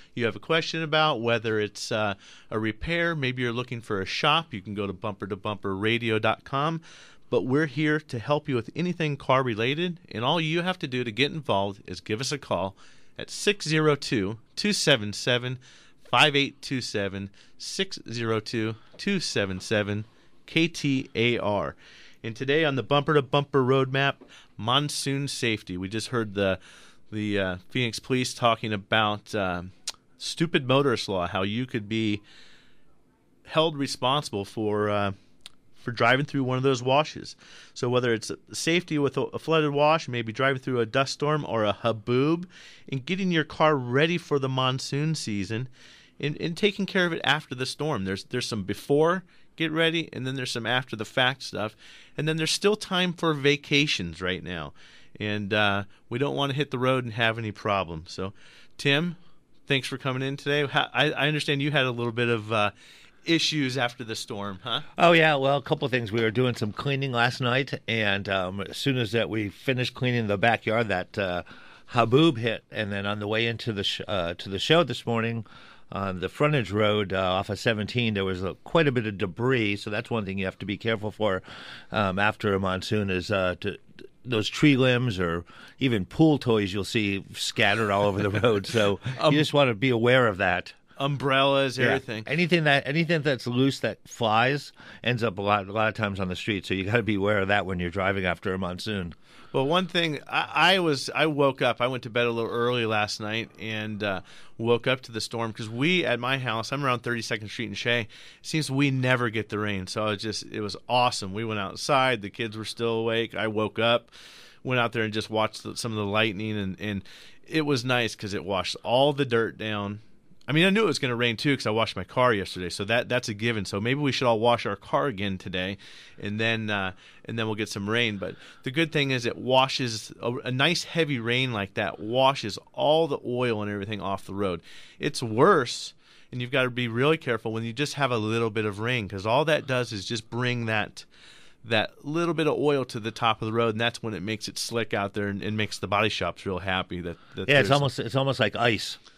you have a question about, whether it's uh, a repair, maybe you're looking for a shop, you can go to bumper to bumper bumpertobumperradio.com but we're here to help you with anything car related. And all you have to do to get involved is give us a call at 602 277 5827 602 277 KTAR. And today on the bumper to bumper roadmap, monsoon safety. We just heard the the uh, Phoenix police talking about uh, stupid motorist law, how you could be held responsible for uh, for driving through one of those washes. So whether it's safety with a flooded wash, maybe driving through a dust storm or a haboob, and getting your car ready for the monsoon season, and, and taking care of it after the storm. There's there's some before get ready, and then there's some after the fact stuff, and then there's still time for vacations right now, and uh, we don't want to hit the road and have any problems. So, Tim, thanks for coming in today. I, I understand you had a little bit of uh, issues after the storm, huh? Oh yeah, well, a couple of things. We were doing some cleaning last night, and um, as soon as that we finished cleaning the backyard, that uh, haboob hit, and then on the way into the sh- uh, to the show this morning. On the frontage road uh, off of 17, there was quite a bit of debris, so that's one thing you have to be careful for um, after a monsoon is uh, to those tree limbs or even pool toys you'll see scattered all over the road. So um, you just want to be aware of that umbrellas, yeah. everything. Anything that anything that's loose that flies ends up a lot a lot of times on the street. So you got to be aware of that when you're driving after a monsoon. Well, one thing I, I, was I woke up. I went to bed a little early last night and uh, woke up to the storm because we at my house. I'm around 32nd Street in Shea. It seems we never get the rain, so it just it was awesome. We went outside. The kids were still awake. I woke up, went out there and just watched the, some of the lightning and and it was nice because it washed all the dirt down I mean, I knew it was going to rain too because I washed my car yesterday, so that that's a given. So maybe we should all wash our car again today, and then uh, and then we'll get some rain. But the good thing is it washes a, a, nice heavy rain like that washes all the oil and everything off the road. It's worse, and you've got to be really careful when you just have a little bit of rain because all that does is just bring that that little bit of oil to the top of the road, and that's when it makes it slick out there and, and makes the body shops real happy. That, that yeah, it's almost it's almost like ice